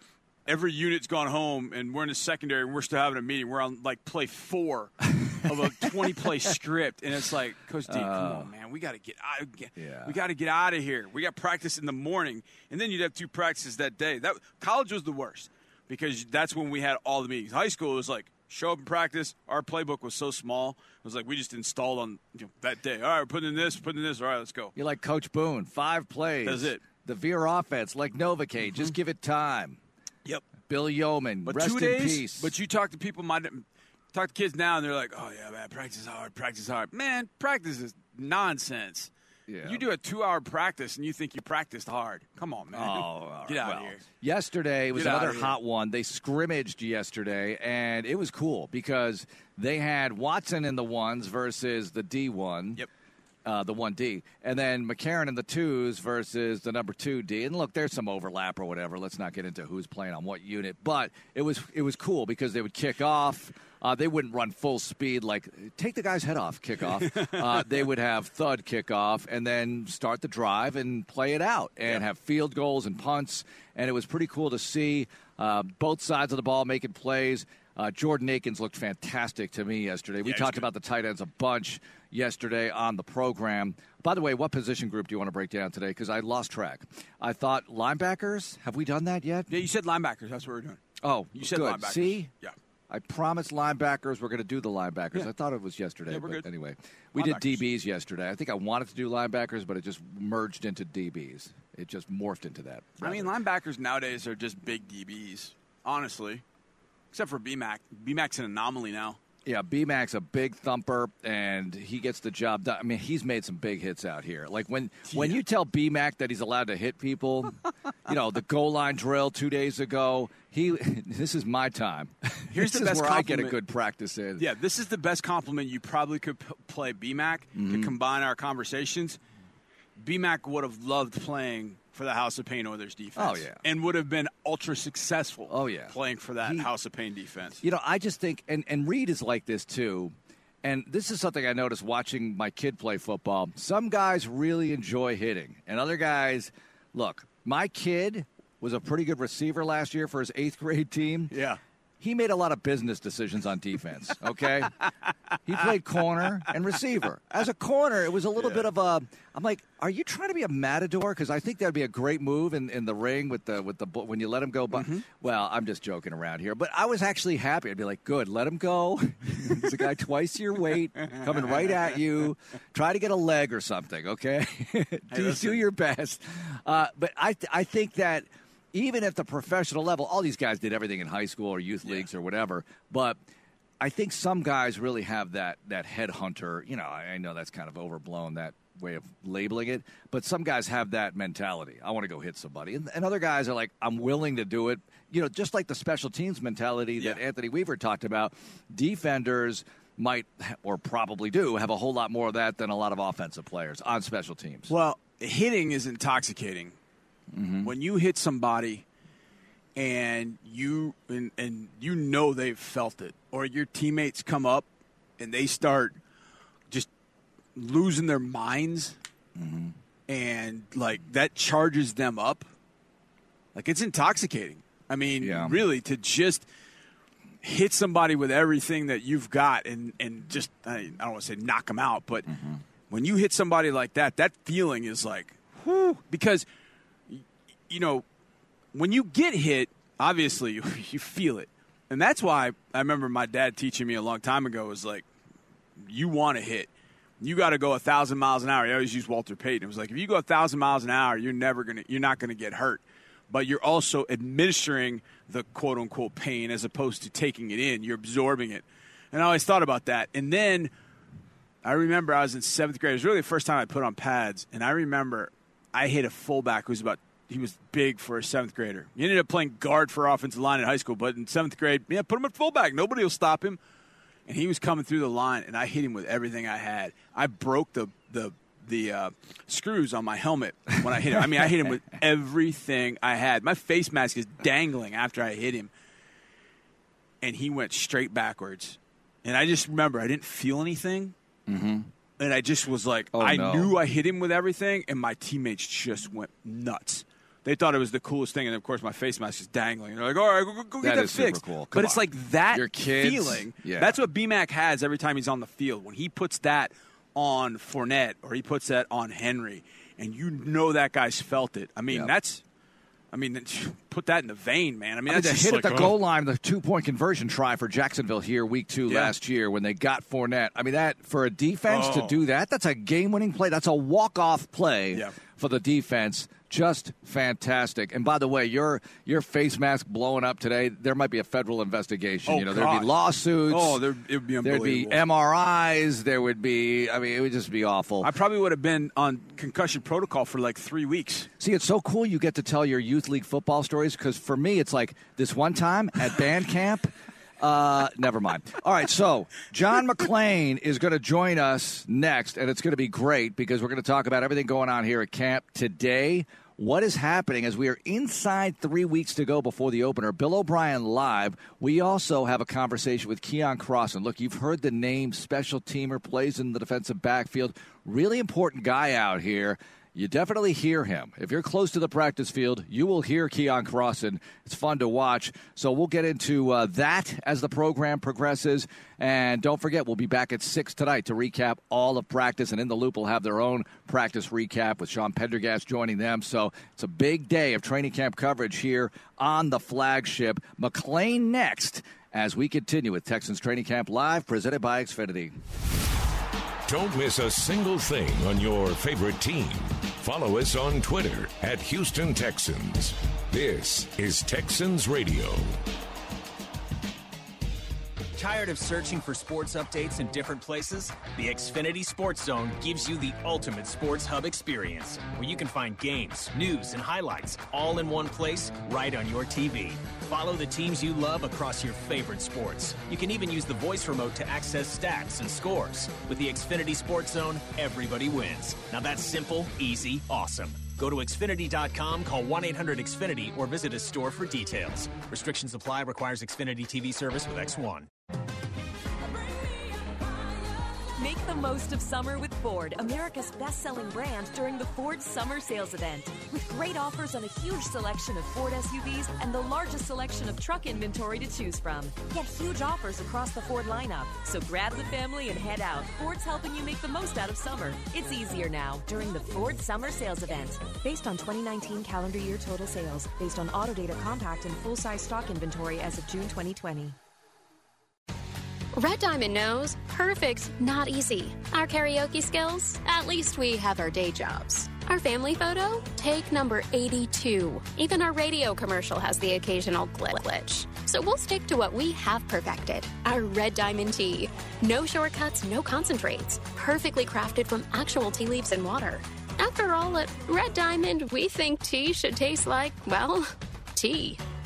every unit's gone home and we're in the secondary and we're still having a meeting. We're on like play four of a 20 play script. And it's like, Coach D, come on, uh. man. We got to get out. Yeah. We got to get out of here. We got practice in the morning. And then you'd have two practices that day. That College was the worst because that's when we had all the meetings. High school was like, show up and practice. Our playbook was so small. It was like we just installed on you know, that day. All right, we're putting in this, putting in this. All right, let's go. You're like Coach Boone. Five plays. That's it. The Veer offense, like Novocaine. Mm-hmm. Just give it time. Yep. Bill Yeoman. But rest two in days. peace. But you talk to people, my talk to kids now, and they're like, "Oh yeah, man, practice hard, practice hard." Man, practice is nonsense. Yeah. You do a two-hour practice, and you think you practiced hard. Come on, man. Oh, get out Well, of here. Yesterday was Get another hot one. They scrimmaged yesterday, and it was cool because they had Watson in the ones versus the D one. Yep. Uh, the one D, and then McCarron in the twos versus the number two D. And look, there's some overlap or whatever. Let's not get into who's playing on what unit, but it was it was cool because they would kick off. Uh, they wouldn't run full speed like take the guy's head off kickoff. uh, they would have thud kickoff and then start the drive and play it out and have field goals and punts. And it was pretty cool to see uh, both sides of the ball making plays. Uh, Jordan Akins looked fantastic to me yesterday. We Yeah, talked about the tight ends a bunch yesterday on the program. By the way, what position group do you want to break down today? Because I lost track. I thought linebackers. Have we done that yet? Yeah, you said linebackers. That's what we're doing. Oh, You said good. linebackers. See, Yeah. I promised linebackers we're going to do the linebackers. Yeah. I thought it was yesterday, Yeah, we're but good. anyway, we did DBs yesterday. I think I wanted to do linebackers, but it just merged into DBs. It just morphed into that. I mean, linebackers nowadays are just big DBs, honestly. Except for BMAC. BMAC's an anomaly now. Yeah, BMAC's a big thumper, and he gets the job done. I mean, he's made some big hits out here. Like when when you tell BMAC that he's allowed to hit people, you know, the goal line drill two days ago. He, this is my time. Here's this the is best where I get a good practice in. Yeah, this is the best compliment you probably could p- play BMAC Mm-hmm. to combine our conversations. BMAC would have loved playing for the House of Pain Oilers defense. Oh, yeah. And would have been ultra successful. Oh, yeah. Playing for that He- House of Pain defense. You know, I just think, and, and Reid is like this too. and this is something I noticed watching my kid play football. Some guys really enjoy hitting, and other guys, look, my kid was a pretty good receiver last year for his eighth grade team. Yeah. He made a lot of business decisions on defense, okay? he played corner and receiver. As a corner, it was a little bit of a. I'm like, are you trying to be a matador? Because I think that'd be a great move in, in the ring with the with the when you let him go. But well, I'm just joking around here. But I was actually happy. I'd be like, good, let him go. He's a guy twice your weight, coming right at you. Try to get a leg or something, okay? do, listen. do your best. Uh, but I I think that even at the professional level, all these guys did everything in high school or youth leagues or whatever. But I think some guys really have that that headhunter. You know, I, I know that's kind of overblown that way of labeling it, but some guys have that mentality. I want to go hit somebody, and, and other guys are like, I'm willing to do it. You know, just like the special teams mentality that Yeah. Anthony Weaver talked about. Defenders might or probably do have a whole lot more of that than a lot of offensive players on special teams. Well, hitting is intoxicating. Mm-hmm. When you hit somebody and you and, and you know they've felt it, or your teammates come up and they start just losing their minds, mm-hmm. and like that charges them up. Like it's intoxicating. I mean, Yeah. really, to just hit somebody with everything that you've got and and just I, I don't want to say knock them out, but mm-hmm. when you hit somebody like that, that feeling is like, whew, because you know when you get hit, obviously you, you feel it, and that's why I remember my dad teaching me a long time ago was like, you want to hit. You got to go a thousand miles an hour. I always use Walter Payton. It was like if you go a thousand miles an hour, you're never gonna, you're not gonna get hurt, but you're also administering the quote unquote pain as opposed to taking it in. You're absorbing it, and I always thought about that. And then I remember I was in seventh grade. It was really the first time I put on pads, and I remember I hit a fullback who was about he was big for a seventh grader. He ended up playing guard for offensive line in high school, but in seventh grade, yeah, put him at fullback. Nobody will stop him. And he was coming through the line, and I hit him with everything I had. I broke the the the uh, screws on my helmet when I hit him. I mean, I hit him with everything I had. My face mask is dangling after I hit him, and he went straight backwards. And I just remember I didn't feel anything, and I just was like, Oh, I no. knew I hit him with everything, and my teammates just went nuts. They thought it was the coolest thing, and of course, my face mask is dangling. They're like, "All right, go, go, That get that super fixed." cool. But it's like that feeling. yeah. That's what BMAC has every time he's on the field. When he puts that on Fournette or he puts that on Henry, and you know that guy's felt it. I mean, Yep. that's. I mean, put that in the vein, man. I mean, I mean, that's the just hit like, at the oh. goal line, the two point conversion try for Jacksonville here, week two Yeah. last year, when they got Fournette. I mean, that for a defense to Oh. do that, that's a game winning play. That's a walk off play Yeah. for the defense. Just fantastic. And by the way, your your face mask blowing up today, there might be a federal investigation. Oh, you know, there'd be lawsuits. Oh, there, it would be There'd be. MRIs. There would be, I mean, it would just be awful. I probably would have been on concussion protocol for like three weeks. See, it's so cool you get to tell your youth league football stories because for me, it's like this one time at band camp. Uh, never mind. All right, so John McClain is going to join us next, and it's going to be great because we're going to talk about everything going on here at camp today. What is happening as we are inside three weeks to go before the opener? Bill O'Brien live. We also have a conversation with Keion Crossen. Look, you've heard the name, special teamer, plays in the defensive backfield. Really important guy out here. You definitely hear him. If you're close to the practice field, you will hear Keion Crossen. It's fun to watch. So we'll get into uh, that as the program progresses. And don't forget, we'll be back at 6 tonight to recap all of practice. And In the Loop will have their own practice recap with Sean Pendergast joining them. So it's a big day of training camp coverage here on the flagship. McClain next as we continue with Texans Training Camp Live, presented by Xfinity. Don't miss a single thing on your favorite team. Follow us on Twitter at Houston Texans. This is Texans Radio. Tired of searching for sports updates in different places? The Xfinity Sports Zone gives you the ultimate sports hub experience, where you can find games, news, and highlights all in one place, right on your TV. Follow the teams you love across your favorite sports. You can even use the voice remote to access stats and scores. With the Xfinity Sports Zone, everybody wins. Now that's simple, easy, awesome. Go to Xfinity.com, call 1 800 Xfinity, or visit a store for details. Restrictions apply, requires Xfinity TV service with X1. Make the most of summer with Ford, America's best selling brand, during the Ford Summer Sales Event. With great offers on a huge selection of Ford SUVs and the largest selection of truck inventory to choose from. Get huge offers across the Ford lineup. So grab the family and head out. Ford's helping you make the most out of summer. It's easier now during the Ford Summer Sales Event. Based on 2019 calendar year total sales, based on Autodata compact and full size stock inventory as of June 2020. Red Diamond knows perfect's not easy. Our karaoke skills, at least we have our day jobs. Our family photo, take number 82. Even our radio commercial has the occasional glitch. So we'll stick to what we have perfected our Red Diamond tea. No shortcuts, no concentrates. Perfectly crafted from actual tea leaves and water. After all, at Red Diamond, we think tea should taste like, well, tea.